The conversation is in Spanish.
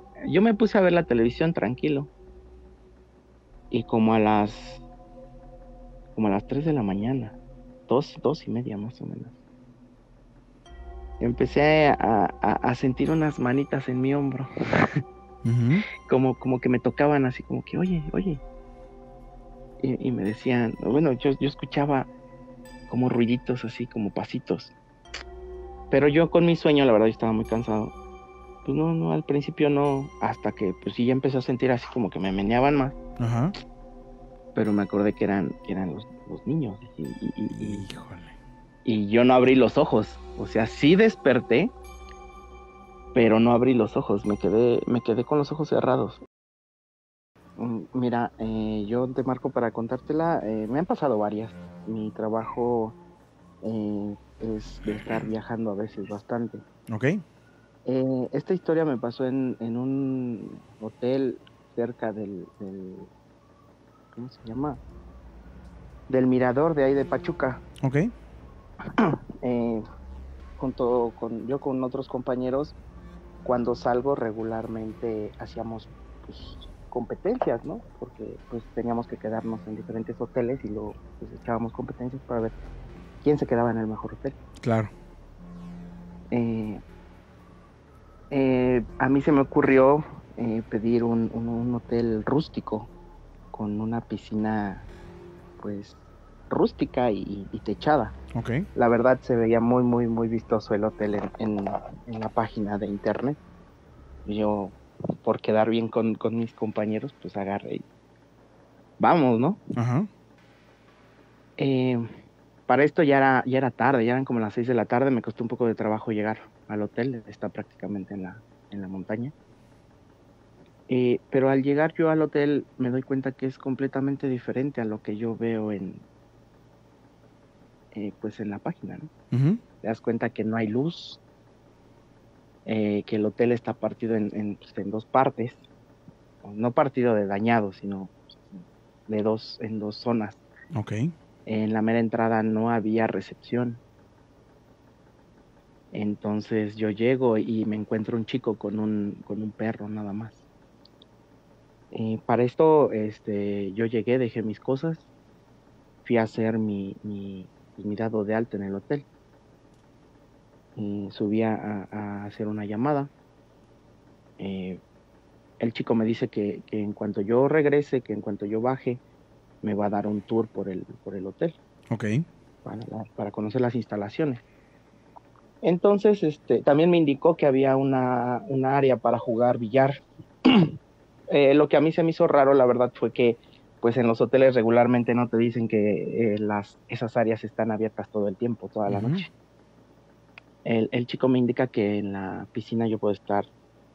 yo me puse a ver la televisión tranquilo. Y como a las como a las 3 de la mañana, dos, dos y media más o menos. Empecé a, sentir unas manitas en mi hombro. como, como que me tocaban así como que, oye, oye. Y, me decían, bueno, yo, yo escuchaba como ruiditos así, como pasitos. Pero yo con mi sueño, la verdad, yo estaba muy cansado. Pues no, no, al principio no, hasta que pues sí ya empecé a sentir así como que me meneaban más. Ajá pero me acordé que eran, eran los, niños. Y, y, yo no abrí los ojos. O sea, sí desperté, pero no abrí los ojos. Me quedé, me quedé con los ojos cerrados. Mm, mira, eh, yo te marco para contártela. Eh, me han pasado varias. Mi trabajo eh, es de estar viajando a veces bastante. Ok. Esta historia me pasó en, un hotel cerca del ¿cómo se llama? Del mirador de ahí de Pachuca. Ok. eh, junto con yo con otros compañeros, cuando salgo regularmente hacíamos pues, competencias, ¿no? Porque pues teníamos que quedarnos en diferentes hoteles y luego pues, echábamos competencias para ver quién se quedaba en el mejor hotel. Claro. Eh, eh, a mí se me ocurrió eh, pedir un, hotel rústico con una piscina pues rústica y, techada. Okay. La verdad se veía muy, muy, muy vistoso el hotel en, la página de internet. Yo, por quedar bien con, mis compañeros, pues agarré y vamos, ¿no? Ajá. Eh, para esto ya era, ya era tarde, ya eran como las seis de la tarde, me costó un poco de trabajo llegar al hotel, está prácticamente en la, en la montaña. Eh, pero al llegar yo al hotel me doy cuenta que es completamente diferente a lo que yo veo en, eh, pues en la página, ¿no? Te das cuenta que no hay luz, eh, que el hotel está partido en, pues, en, dos partes, no partido de dañado, sino de dos, en dos zonas. Ok. En la mera entrada no había recepción. Entonces yo llego y me encuentro un chico con un, con un perro nada más. Eh, para esto, este, yo llegué, dejé mis cosas, fui a hacer mi, mi, pues, dado de alta en el hotel. Y subí a, hacer una llamada. Eh, el chico me dice que, en cuanto yo regrese, que en cuanto yo baje, me va a dar un tour por el, por el hotel. Ok. Para, para conocer las instalaciones. Entonces, este, también me indicó que había una, una área para jugar billar. Eh, lo que a mí se me hizo raro, la verdad, fue que pues en los hoteles regularmente no te dicen que eh, las, esas áreas están abiertas todo el tiempo, toda la noche. El, chico me indica que en la piscina yo puedo estar